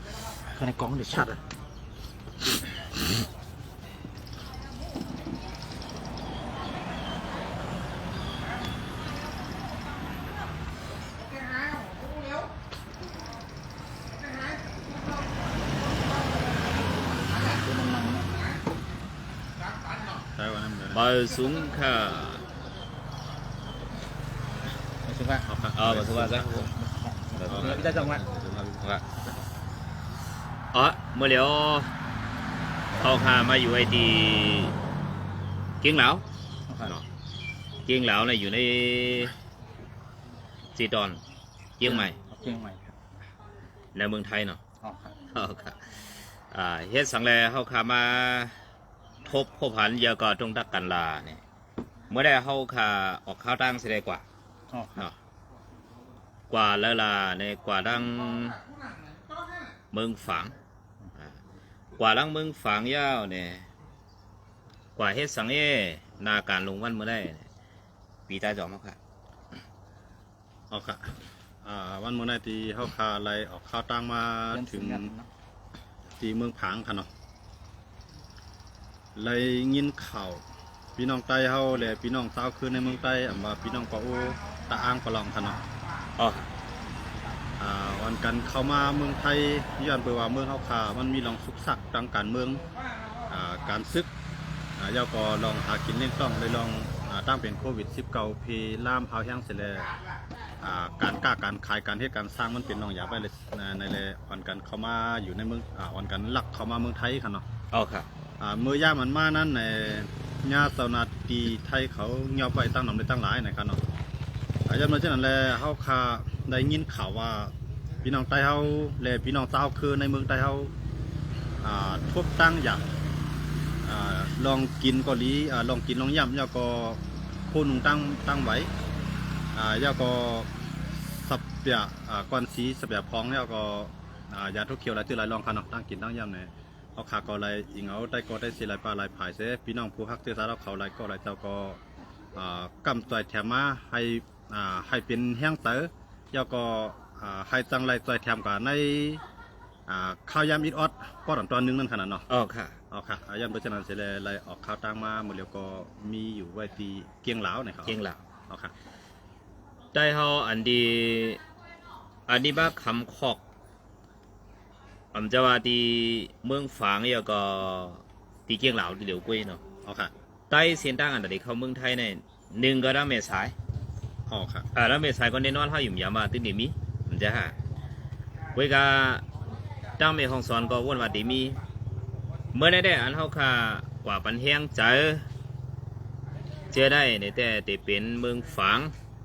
คือในกล่องเดี๋ยวชัดอะใช่วันนั้นเลยบาสุงค่ะไม่ใช่ว่า ờ bà số ba ra พี่ได้จังหวะ อ๋อเมื่อเดี๋ยวเขาพามาอยู่ไอ้ที่เกียงเหลาเนาะเกียงเหลาเนี่ยอยู่ในซีดอนเกียงใหม่เชียงใหม่ครับในเมืองไทยเนาะอ๋อครับเอาค่ะอ่าเฮ็ดสังแลเขาขามาทบพบผันเยอะก็ตรงตักกันลาเนี่ยเมื่อได้เขาขาออกข้าวตั้งเสียได้กว่าอ๋อครับเนาะกว่าแล้วล่ะในกว่าดังเมืองฝางอ่า กว่าดังเมืองฝางยาวเนี่ยกว่าเฮ็ดสังเอนาการลงวันเมื่อได้เนี่ยปีตาจอมเขาค่ะออกค่ะอ่าวันเมื่อไหร่ที่เขาคาอะไรออกข้าวตังมาเรื่องถึงเนาะที่เมืองผางค่ะเนาะเลยยินข่าวพี่น้องใต้เฮาและพี่น้องสาวคือในเมืองใต้อำว่าพี่น้องปะโอตาอ้างปะลองค่ะเนาะอ๋ออ่า วันกันเข้ามาเมืองไทยย้อนไปว่าเมืองเฮาคามันมีลองสุกสักทางการเมืองอ่าการซึกอ่าเจ้าก็ลองหากินเล่นต้องเลยลองอ่าตั้งเป็นโควิด19พีล่ามพาวแห้งเสร็จแล้วอ่าการกล้าการขายการเฮ็ดการสร้างมันเป็นน้องอย่าไปเลยในในเลยวันกันเข้ามาอยู่ในเมืองอ่าวันกันหลักเข้ามาเมืองไทยค่ะเนาะอ๋อค่ะอ่าเมื่อย่ามันมานั้นในญาติสนาตีไทยเขาเงียบไปตั้งหนำได้ตั้งหลายนะครับเนาะอาจารย์มาเช่นนั้นแหละเฮาคาได้ยินข่าวว่าพี่น้องไต้เฮาและพี่น้องสาคือในเมืองไต้เฮาอ่าทบตั้งอย่างอ่าลองกินกาหลีอ่าลองกินลองย่ำแล้วก็ผู้นุงตั้งตั้งไว้อ่าแล้วก็สับเปียอ่าก้อนสีสับเปียพองแล้วก็อ่ายาทุกเขียวหลายตื้อหลองค่ะเนาะตั้งกินตั้งย่ำเนี่ยเอาขาก็ลายอิงเอาได้ก็ได้สิลายปลาลายผายเสพี่น้องผู้ฮักเตือสารเขาลายก็ลายเจ้าก็อ่ากำต่อยแถมมาให้อ่าให้เป็นแห้งเต๋อ แล้วก็อ่าให้จังไรต่อยแถมกันในอ่าข้าวยำอิดออดป้อนตอนหนึงนั่นขนาดเนาะอ๋อค่ะเอาค่ะอายันเบอร์ชนันเสร็จแล้วลายออกข้าวตั้งมาหมดแล้วก็มีอยู่ไว้ที่เกียงเหลาเนี่ยครับเกียงเหลาเอาค่ะได้เฮาอันดีอันดีบ้าคำคอกอำจะว่าที่เมืองฝางเนี่ยก็ที่เกียงเหลาที่เหลียวกุ้ยเนาะเอาค่ะใต้เส้นตั้งอันใดเขาเมืองไทยเนี่ยหนึ่งก็ดังเมษาย เอาค่ะอ่าแล้วเมษายก็แน่นอนเฮาอยู่ยามาตึงนี่มีมันจะหากุ้ยก็ตั้งเมห้องสอนก็วนว่าติมีเมื่อได้ได้อันเฮาค่ากว่าปันแห้งเจเจอได้ในแต่ที่เป็นเมืองฝาง